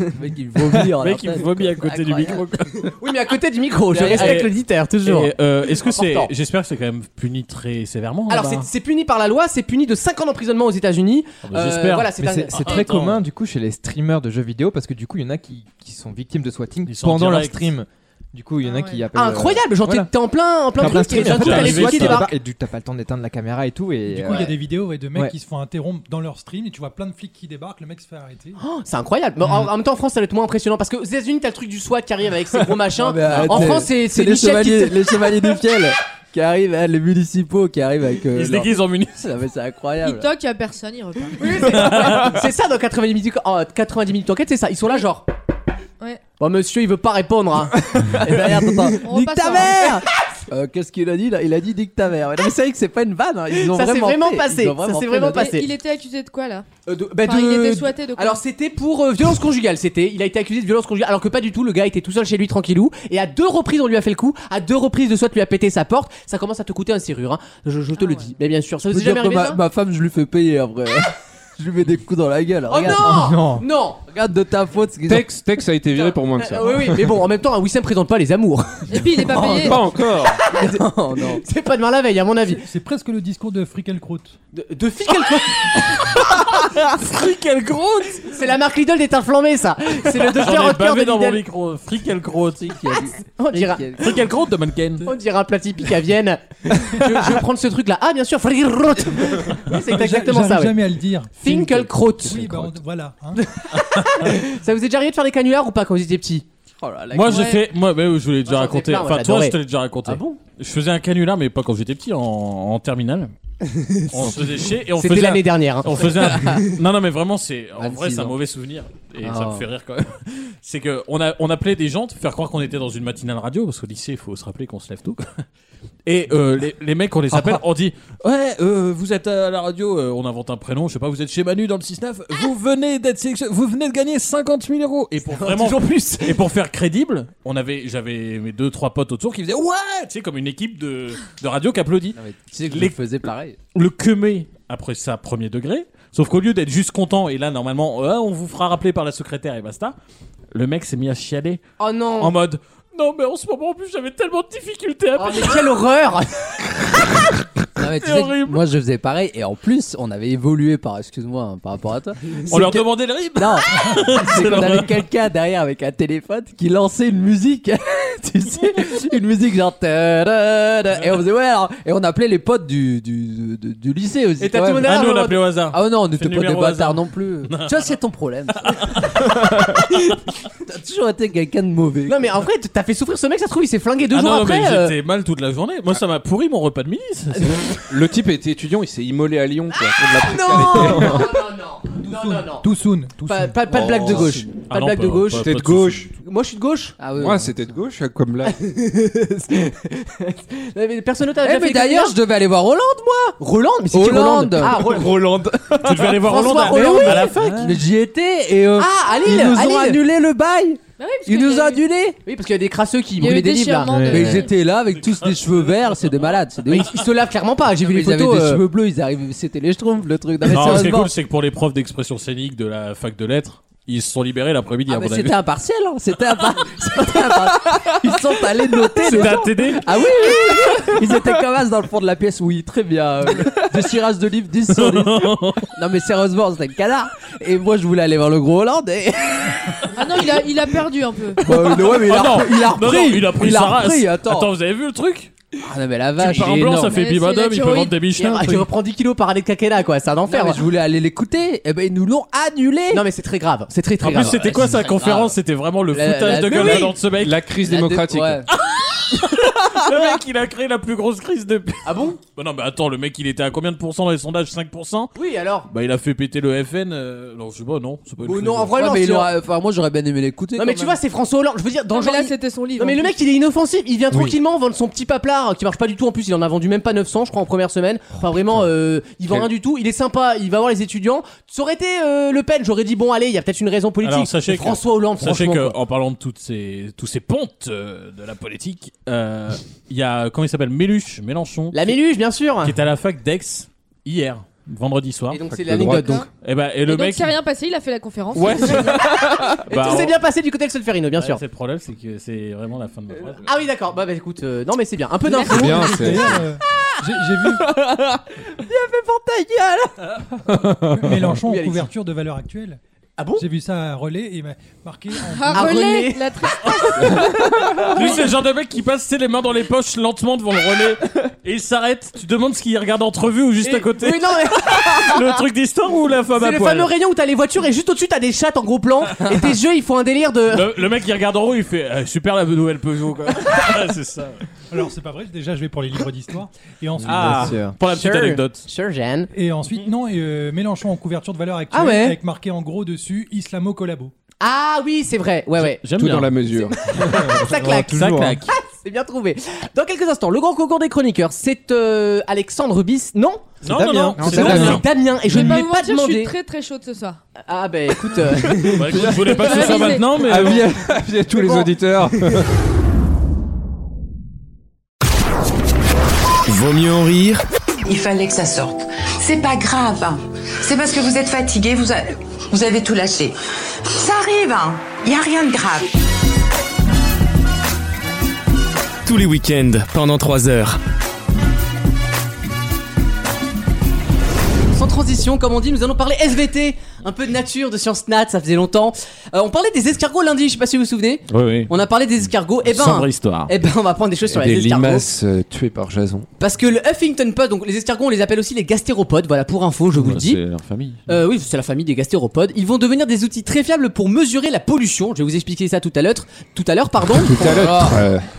mec, il vomit, alors, mec, il après, vomit à côté du incroyable. micro. Oui, mais à côté du micro, je respecte Et- l'auditeur toujours. et, euh, Est-ce que c'est. Important. J'espère que c'est quand même puni très Oh sévèrement. Alors là-bas. c'est- c'est puni par la loi, c'est puni de 5 ans d'emprisonnement aux États-Unis. Ah bah, Euh, j'espère. Voilà, Mais un- c'est c'est un- très un- commun du coup chez les streamers de jeux vidéo parce que du coup il y en a qui, qui sont victimes de swatting sont en pendant leur direct. stream. Du coup il y en a qui appellent. Ah, euh, incroyable, genre t'es- voilà. t'es en plein en plein T'as plein truc et stream, d'un en fait, coup, t'as les t'arrives, flics qui tu vas- débarquent. et tu- t'as pas le temps d'éteindre la caméra et tout et. Du coup, il y a ouais. des vidéos ouais, de mecs Ouais. qui se font interrompre dans leur stream et tu vois plein de flics qui débarquent, le mec se fait arrêter. Oh, C'est incroyable. Mais Mm. en, en même temps, en France, ça doit être moins impressionnant parce que aux États-Unis, t'as le truc du SWAT qui arrive avec ses gros machins. Non, mais arrêtez. en France, c'est C'est c'est les Michel qui. chevaliers, te- les chevaliers du fiel qui arrivent, hein, les municipaux qui arrivent avec. euh, Ils se déguisent en munis. C'est incroyable. TikTok, il y a personne, il repart. C'est ça dans 90 minutes, en 90 minutes d'enquête, c'est ça. Ils sont là, genre. Ouais. Bon, monsieur, il veut pas répondre. Hein. Et derrière, t'entends, On Nique repasse ta en- mère Euh, Qu'est-ce qu'il a dit là Il a dit nique ta mère. Non, mais c'est vrai que c'est pas une vanne. hein, Ils ont Ça s'est vraiment, vraiment fait, passé, ils ont Ah, ça s'est fait vraiment le- passé. Et Il était accusé de quoi là Euh, de- bah, Enfin, de- il était souhaité de quoi Alors c'était pour euh, violence conjugale, c'était. Il a été accusé de violence conjugale, alors que pas du tout. Le gars était tout seul chez lui, tranquillou. Et à deux reprises, on lui a fait le coup. À deux reprises, de soit lui a pété sa porte. Ça commence à te coûter un serrure. hein. Je, Ah je te le dis. Mais bien sûr, ça Je vous peux est jamais dire que arrivé ma, ça ma femme, je lui fais payer après. je lui mets des coups dans la gueule. Oh regarde. non Non Regarde de ta faute ce qu'ils ont- Tex, Tex a été viré pour moins que ça. Ah, oui, oui, mais bon, en même temps, un Wissem présente pas les amours. Et puis il est pas payé. Pas encore. Oh, non, non. C'est pas demain la veille, à mon avis. C'est presque le discours de Frickelkraut. De, de quelle grotte C'est la marque Lidl des teintes flammées, ça C'est le docteur J'en ai Rutger de bavé dans mon Lidl. micro. Frickelkraut. On dira, Frickelkraut de Manken. on dira un plat typique à Vienne. je, je vais prendre ce truc-là. Ah, bien sûr, Frierrot Oui, C'est exactement J'arrive ça, ouais. jamais à le dire. Finkelkraut. Oui, bah, on- voilà. hein. Ça vous est déjà arrivé de faire des canulars ou pas quand vous étiez petit Oh Moi j'ai fait, moi mais oui, je vous l'ai déjà j'en ai raconté. plein, moi, enfin toi j'adorais. je te l'ai déjà raconté. Ah bon Je faisais un canular mais pas quand j'étais petit, en, en terminale. on se faisait chier et on C'était faisait un- l'année dernière, hein. On faisait un- non non mais vraiment c'est en 26 vrai c'est un ans. mauvais souvenir et Ah. ça me fait rire quand même. C'est que on a on appelait des gens pour faire croire qu'on était dans une matinale radio parce qu'au lycée il faut se rappeler qu'on se lève tôt. Et euh, les, les mecs, on les appelle, on dit Ouais, euh, vous êtes à la radio, euh, on invente un prénom, je sais pas, vous êtes chez Manu dans le 6-9, vous venez d'être sélectionné, vous venez de gagner 50 000 euros. Et pour vraiment. Toujours plus Et pour faire crédible, on avait, j'avais mes deux, trois potes autour qui faisaient Ouais Tu sais, comme une équipe de, de radio qui applaudit. Tu sais que je Les- le faisais pareil. le quemer après ça premier degré. Sauf qu'au lieu d'être juste content, et là normalement, Ah, on vous fera rappeler par la secrétaire et basta, le mec s'est mis à chialer. Oh non En mode Non, mais en ce moment en plus j'avais tellement de difficultés à. Oh, mais quelle horreur Non, mais tu C'est sais, horrible. moi je faisais pareil et en plus on avait évolué par excuse-moi hein, par rapport à toi. On leur C'est que- demandait le rythme Non, C'est c'est qu'on l'horreur. avait quelqu'un derrière avec un téléphone qui lançait une musique, tu sais, une musique genre ta-da-da. et on faisait ouais alors et on appelait les potes du du, du, du lycée aussi. Et t'as quand tout même. le monde Ah, derrière, nous, on genre, appelait au hasard. Ah non, on Fais n'était le pas des numéro au bâtards hasard. non plus. tu vois c'est ton problème. ça. T'as toujours été quelqu'un de mauvais. Non, mais en vrai, t'as fait souffrir ce mec, ça se trouve, il s'est flingué deux Ah jours non, après. mais euh. j'étais mal toute la journée. Moi, ça m'a pourri mon repas de midi. ça, c'est- Ah Le type était étudiant, il s'est immolé à Lyon. Quoi, non Tout non, non. Tout soon. tout Pas, soon. pas- pas de blague de gauche. Pas Ah Ah de blague de gauche. Oh, C'était de gauche. Moi, je suis de gauche. Ah Moi, c'était de gauche comme là. Personne d'autre a Eh, déjà mais fait d'ailleurs je devais aller voir Hollande moi. Roland, mais c'est qui, Roland Hollande. Ah, Roland. Tu devais aller voir François Hollande à- Hollande. à la fac. Mais J'y étais et euh, Ah, à Lille, ils nous à ont Lille. annulé le bail. ils nous ont annulé. Oui, parce qu'il y a des crasseux qui Il y a eu brûlaient des livres là. déchirement de- Mais ils étaient là avec tous des cheveux verts, c'est des malades, c'est des. Mais ils ils se lavent clairement pas, j'ai vu les ils avaient photos. des euh, cheveux bleus, ils arrivaient, c'était les schtroumpfs, le truc. Non, mais Non, ce qui est sérieusement. cool, c'est que pour les profs d'expression scénique de la fac de lettres, Ils se sont libérés l'après-midi. Ah, à mais mon c'était avis. impartial, hein. c'était impar- c'était impartial. Ils sont allés noter. les C'était un gens. TD Ah oui, oui, oui. Ils étaient comme as dans le fond de la pièce. Oui, très bien. De tirage de livre 10 sur 10. Non, mais sérieusement, c'était le canard. Et moi, je voulais aller voir le gros Hollande. Et... Ah non, il a, il a perdu un peu. Bah, mais ouais, mais il a Ah non, repris- il a non, repris. non, il a pris Il a sa race. repris, attends. vous avez vu le truc Ah non, mais la vache. Tu pars en c'est blanc, ça énorme. fait Mais Bibadom, c'est la il peut thyroïde. vendre des Michelin, Et un Tu truc. reprends 10 kilos par année de quinquennat, quoi. C'est un enfer. mais je voulais aller l'écouter. Et ben, ils nous l'ont annulé. Non, mais c'est très grave. C'est très, très En plus, grave. c'était quoi sa conférence C'était vraiment le La- foutage la- de mais gueule oui. allant de ce mec. La crise démocratique. ouais. le mec, il a créé la plus grosse crise depuis. Ah bon Bah non, mais attends, le mec, il était à combien de pourcents dans les sondages 5% Oui, alors Bah, il a fait péter le FN. euh, Non, je sais pas, non. c'est pas une Ou crise non, de- en vrai, Ouais, non, mais il c'est- aura- enfin, moi, j'aurais bien aimé l'écouter. Non, mais tu vois, c'est François Hollande. Je veux dire, dans le genre. mais là, il- c'était son livre. Non, mais en le plus. mec, il est inoffensif. Il vient Oui. tranquillement vendre son petit paplard euh, qui marche pas du tout. En plus, il en a vendu même pas 900, je crois, en première semaine. Oh, Enfin, vraiment, euh, il vend Quel- rien du tout. Il est sympa. Il va voir les étudiants. Ça aurait été euh, Le Pen. J'aurais dit, bon, allez, il y a peut-être une raison politique. Alors, sachez Mais que- François Hollande, sachez franchement. que, quoi. en parlant de toutes ces, tous ces pontes euh, de la politique, euh, il y a, comment il s'appelle Méluche, Mélenchon. La Méluche, bien sûr Qui est à la fac d'Aix hier, vendredi soir. Et donc, c'est hein l'anecdote, donc. Et, bah, et Et le donc, mec. c'est rien passé, il a fait la conférence. Ouais, c'est Et Bah, tout s'est on- bien passé du côté de Solferino, bien Ouais, sûr. C'est le problème, c'est que c'est vraiment la fin de ma phrase. Ah oui, d'accord. Bah, bah, écoute, euh, non, mais c'est bien. Un peu d'info. Bien, c'est- J'ai vu. Bien fait pour ta gueule Mélenchon en Oui, Alexis. couverture de valeur actuelle. Ah bon J'ai vu ça à relais et ben, il m'a marqué. en- Ah, Ah, relais, relais. la tristesse. Lui, c'est le genre de mec qui passe tu sais, les mains dans les poches lentement devant le relais et il s'arrête. Tu demandes ce qu'il regarde entrevue ou juste à côté. Oui, non, mais. Le truc d'histoire ou la femme C'est à le poil fameux rayon où t'as les voitures et juste au-dessus t'as des chattes en gros plan et tes jeux ils font un délire de. le, le mec il regarde en haut, il fait Ah, super la nouvelle Peugeot quoi. Ah, c'est ça. Alors, c'est pas vrai, déjà, je vais pour les livres d'histoire. Et ensuite. Ah, pour la petite Sure. anecdote. Sure, Jeanne. Et ensuite, non, et, euh, Mélenchon en couverture de valeur actuelle Ah ouais. avec marqué en gros dessus Islamo-collabo. Ah oui, c'est vrai. Ouais, ouais. J'aime Tout bien. hein. dans la mesure. Ça claque. Ça claque. Ah, c'est bien trouvé. Dans quelques instants, le grand concours des chroniqueurs, c'est euh, Alexandre Bis. Non Non, non, non, C'est Damien. Et je vais ne pas l'ai vous pas mentir, je suis demandé. très très chaude ce soir. Ah bah écoute. euh, Bah, écoute, je voulais pas que ce soit Révisé. maintenant, mais. Avis bon. à, avis à Ah, tous les auditeurs. Vaut mieux en rire Il fallait que ça sorte. C'est pas grave. hein. C'est parce que vous êtes fatigué, vous, a- vous avez tout lâché. Ça arrive, hein. Il y a rien de grave. tous les week-ends pendant 3 heures. Sans transition, comme on dit, nous allons parler SVT, un peu de nature, de sciences nat, ça faisait longtemps. Euh, on parlait des escargots lundi, je sais pas si vous vous souvenez. Oui, oui. On a parlé des escargots. Et ben, Sombre histoire. Eh ben, on va prendre des choses sur Des les escargots. limaces euh, tuées par Jason. Parce que le Huffington Post, donc les escargots, on les appelle aussi les gastéropodes. Voilà pour info, je vous le dis. leur famille. Euh, oui, c'est la famille des gastéropodes. Ils vont devenir des outils très fiables pour mesurer la pollution. Je vais vous expliquer ça tout à l'heure. Tout à l'heure, pardon. Tout à l'heure. euh, oh